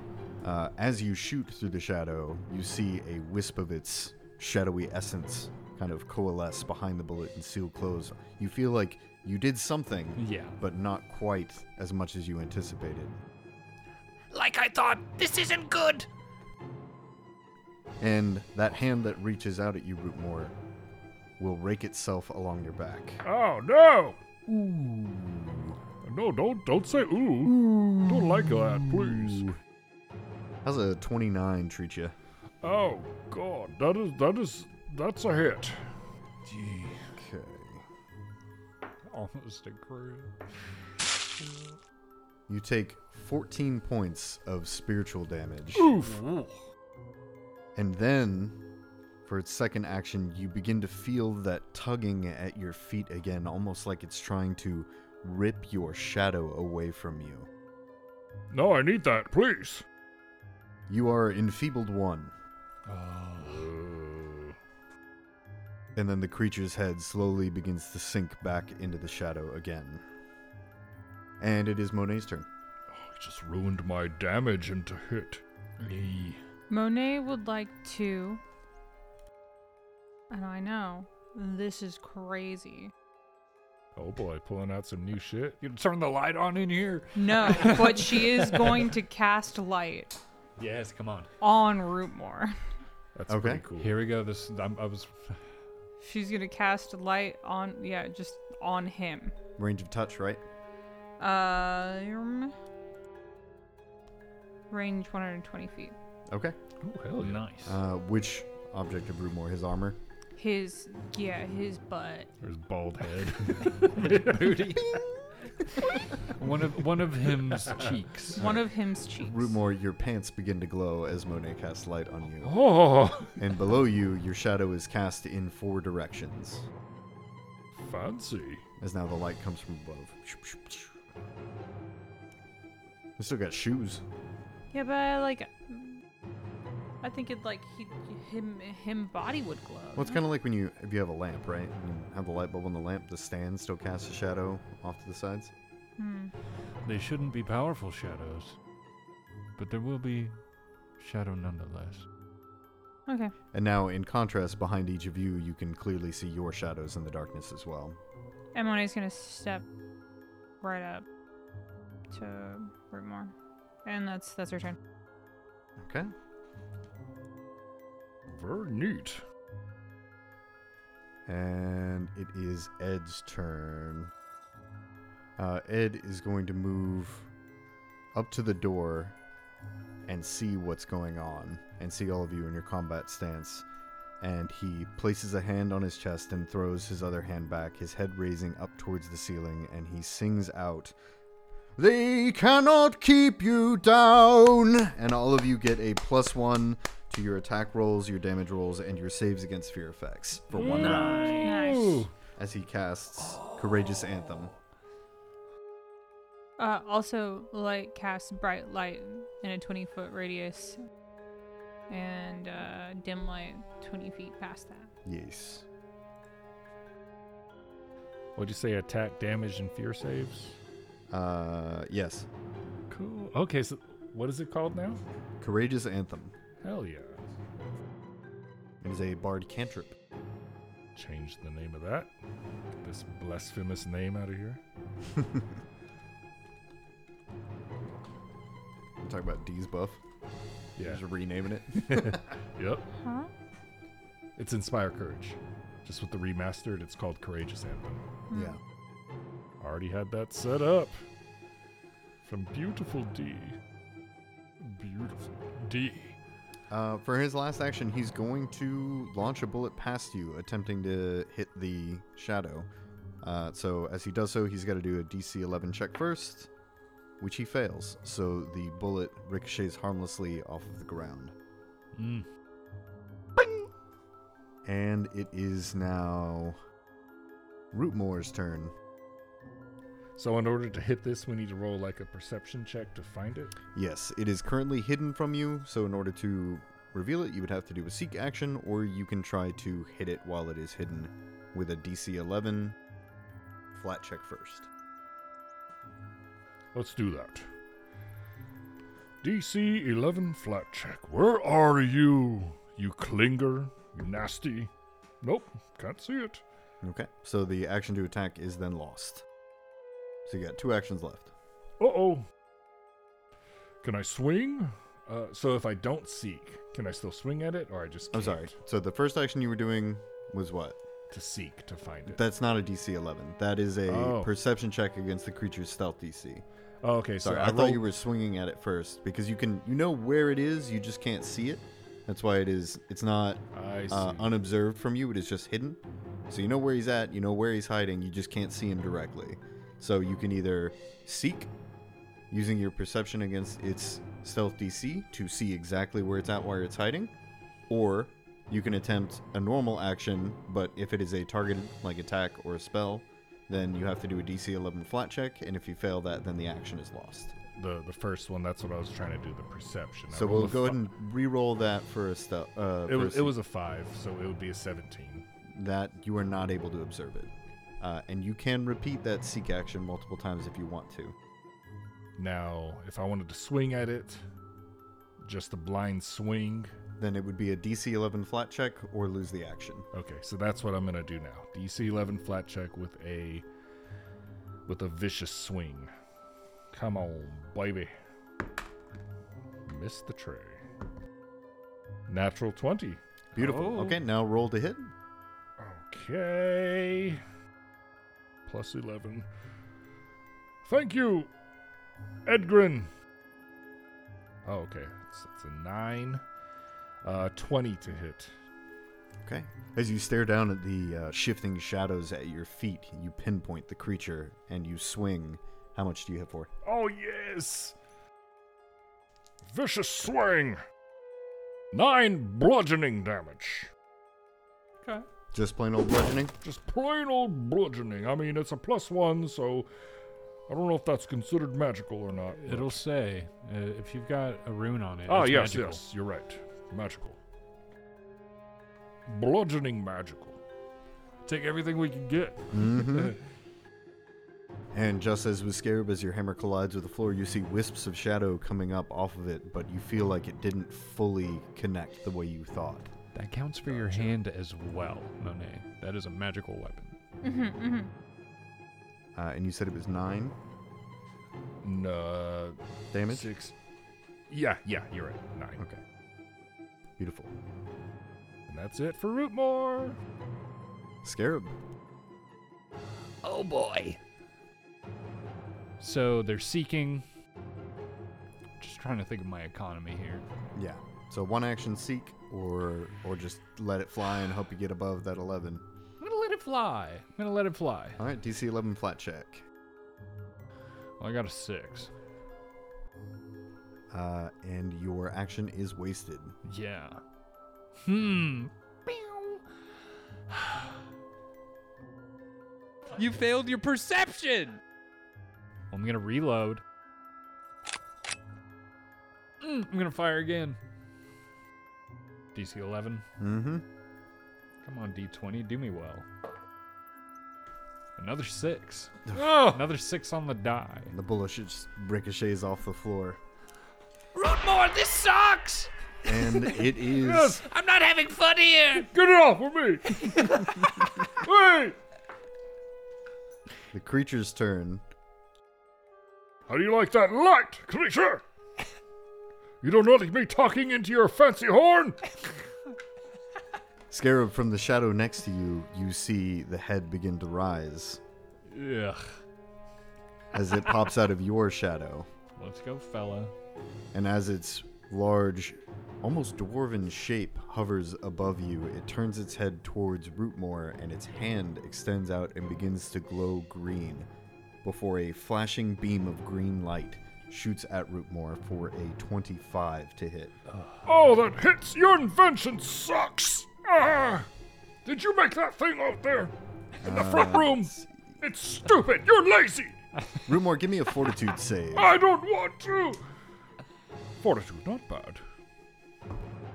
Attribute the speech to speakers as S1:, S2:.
S1: Uh, as you shoot through the shadow, you see a wisp of its shadowy essence kind of coalesce behind the bullet and seal close. You feel like you did something,
S2: Yeah.
S1: but not quite as much as you anticipated.
S3: Like I thought, this isn't good.
S1: And that hand that reaches out at you, Rootmore, will rake itself along your back.
S4: Oh no! Ooh. No, don't don't say ooh. Don't like that, please.
S1: How's a 29 treat you?
S4: Oh god, that is that is that's a hit.
S1: Okay.
S2: Almost a crit.
S1: You take 14 points of spiritual damage.
S4: Oof.
S1: And then, for its second action, you begin to feel that tugging at your feet again, almost like it's trying to rip your shadow away from you.
S4: No, I need that, please.
S1: You are enfeebled one,
S4: Ah. Uh,
S1: and then the creature's head slowly begins to sink back into the shadow again. And it is Monet's turn.
S4: it just ruined my damage into hit. Eh.
S5: Monet would like to. And I know, this is crazy.
S4: Oh boy, pulling out some new shit.
S2: You can turn the light on in here.
S5: No, but she is going to cast light
S2: Yes, come on.
S5: on Rootmore.
S4: That's
S1: Okay.
S4: pretty cool.
S2: Here we go. This I'm, I was
S5: She's gonna cast light on, yeah, just on him.
S1: Range of touch, right?
S5: Um, range 120 feet.
S1: Okay.
S2: oh, hell nice.
S1: Uh, which object of Brewmore? His armor?
S5: His, yeah, his butt.
S4: There's bald head.
S2: Booty. one of one of him's cheeks.
S5: One of him's cheeks.
S1: Brewmore, your pants begin to glow as Monet casts light on you.
S4: oh,
S1: And below you, your shadow is cast in four directions.
S4: fancy.
S1: as now the light comes from above. We still got shoes.
S5: Yeah, but like, I think it like he, him, him body would glow.
S1: Well, it's kind of like when you if you have a lamp, right? And you have the light bulb on the lamp. The stand still casts a shadow off to the sides.
S5: Hmm.
S2: They shouldn't be powerful shadows, but there will be shadow nonetheless.
S5: Okay.
S1: And now, in contrast, behind each of you, you can clearly see your shadows in the darkness as well.
S5: And Monet's gonna step right up to Rootmore, and that's that's her turn.
S1: Okay.
S4: Very neat.
S1: And it is Ed's turn. Uh, Ed is going to move up to the door and see what's going on and see all of you in your combat stance. And he places a hand on his chest and throws his other hand back, his head raising up towards the ceiling, and he sings out, They cannot keep you down! And all of you get a plus one to your attack rolls, your damage rolls, and your saves against fear effects for one round
S5: Nice.
S1: as he casts Courageous Anthem.
S5: Uh, also, light casts bright light in a 20 foot radius, and uh, dim light 20 feet past that.
S1: Yes.
S4: What'd you say? Attack, damage, and fear saves.
S1: Uh, yes.
S4: Cool. Okay, so what is it called now?
S1: Courageous Anthem.
S4: Hell yeah.
S1: It is a bard cantrip.
S4: Change the name of that. Get this blasphemous name out of here.
S1: I'm talking about D's buff.
S4: Yeah.
S1: Just renaming it.
S4: Yep.
S5: Huh?
S4: It's Inspire Courage. Just with the remastered, it's called Courageous Anthem.
S1: Yeah.
S4: Already had that set up. From beautiful D. Beautiful D.
S1: Uh, for his last action, he's going to launch a bullet past you, attempting to hit the shadow. Uh, so as he does so, he's got to do a DC 11 check first, which he fails. So the bullet ricochets harmlessly off of the ground.
S2: Mm.
S1: And it is now Rootmore's turn.
S4: So, in order to hit this, we need to roll like a perception check to find it.
S1: Yes, it is currently hidden from you, so in order to reveal it, you would have to do a seek action, or you can try to hit it while it is hidden with a DC 11 flat check first.
S4: Let's do that. DC 11 flat check. Where are you, you clinger? You nasty. Nope, can't see it.
S1: Okay, so the action to attack is then lost. So you got two actions left.
S4: Uh oh. Can I swing? Uh, so if I don't seek, can I still swing at it, or I just?
S1: I'm
S4: Can't
S1: sorry. So the first action you were doing was what?
S4: To seek to find it.
S1: That's not a DC 11. That is a
S4: Oh.
S1: perception check against the creature's stealth DC.
S4: oh, okay,
S1: Sorry,
S4: so
S1: I,
S4: I,
S1: thought
S4: rolled,
S1: you were swinging at it first because you can you know where it is, you just can't see it. That's why it is it's not
S4: I see.
S1: uh, unobserved from you, it is just hidden. So you know where he's at, you know where he's hiding, you just can't see him directly. So you can either seek using your perception against its stealth DC to see exactly where it's at while it's hiding, or you can attempt a normal action, but if it is a targeted like attack or a spell, then you have to do a DC 11 flat check, and if you fail that, then the action is lost.
S4: the the first one. That's what I was trying to do. The perception. I
S1: So
S4: rolled
S1: we'll
S4: a
S1: go ahead
S4: fi-
S1: and re-roll that for a stealth. Uh,
S4: It
S1: for a
S4: was it
S1: sneak
S4: was a five, so it would be a seventeen.
S1: that you are not able to observe it. Uh, and you can repeat that seek action multiple times if you want to.
S4: Now, if I wanted to swing at it, just a blind swing.
S1: Then it would be a DC 11 flat check or lose the action.
S4: Okay, so that's what I'm gonna do now. DC 11 flat check with a with a vicious swing. Come on, baby. Miss the tray. Natural 20.
S1: Beautiful.
S2: Oh.
S1: Okay, now roll to hit.
S4: Okay. Plus 11. Thank you, Edgren. Oh, okay. It's, it's a 9. Uh, 20 to hit.
S1: Okay. As you stare down at the uh, shifting shadows at your feet, you pinpoint the creature and you swing. How much do you hit for?
S4: Oh, yes! Vicious swing! Nine bludgeoning damage.
S6: Okay.
S1: Just plain old bludgeoning?
S4: Just plain old bludgeoning. I mean, it's a plus one, so I don't know if that's considered magical or not. but-
S2: It'll say uh, if you've got a rune on it.
S4: Ah,
S2: it's
S4: yes,
S2: magical.
S4: yes, you're right. Magical. Bludgeoning magical. Take everything we can get.
S1: Mhm. and just as with Scarab, as your hammer collides with the floor, you see wisps of shadow coming up off of it, but you feel like it didn't fully connect the way you thought.
S2: That counts for your hand as well, Monet. That is a magical weapon.
S6: Mm-hmm,
S1: Uh, and you said it was nine
S4: No.
S1: damage?
S4: Six. Yeah, yeah, you're right. Nine.
S1: Okay. Beautiful.
S4: And that's it for Rootmore.
S1: Scarab.
S3: Oh boy.
S2: So they're seeking. Just trying to think of my economy here.
S1: Yeah. So one action seek, or or just let it fly and hope you get above that eleven.
S2: I'm gonna let it fly. I'm gonna let it fly.
S1: All right, DC eleven flat check.
S2: Well, I got a six.
S1: Uh, and your action is wasted.
S2: Yeah. Hmm. you failed your perception. I'm gonna reload. Mm, I'm gonna fire again. DC 11.
S1: Mm-hmm.
S2: Come on, D20, do me well. Another six. Another six on the die.
S1: The bullet just ricochets off the floor,
S3: Rootmore, this sucks!
S1: and it is
S4: Yes!
S3: I'm not having fun here!
S4: Get it off of me! hey!
S1: the creature's turn.
S4: How do you like that light, creature? You don't like me talking into your fancy horn?
S1: Scarab, from the shadow next to you, you see the head begin to rise
S2: Ugh.
S1: as it pops out of your shadow.
S2: Let's go, fella.
S1: and as its large, almost dwarven shape hovers above you, it turns its head towards Rootmore and its hand extends out and begins to glow green before a flashing beam of green light shoots at Rootmore for a 25 to hit.
S4: Oh, that hits! Your invention sucks! Ah!
S2: Ah,
S4: Did you make that thing out there? In the front room? It's stupid! You're lazy!
S1: Rumor, give me a fortitude save.
S4: I don't want to. Fortitude, not bad.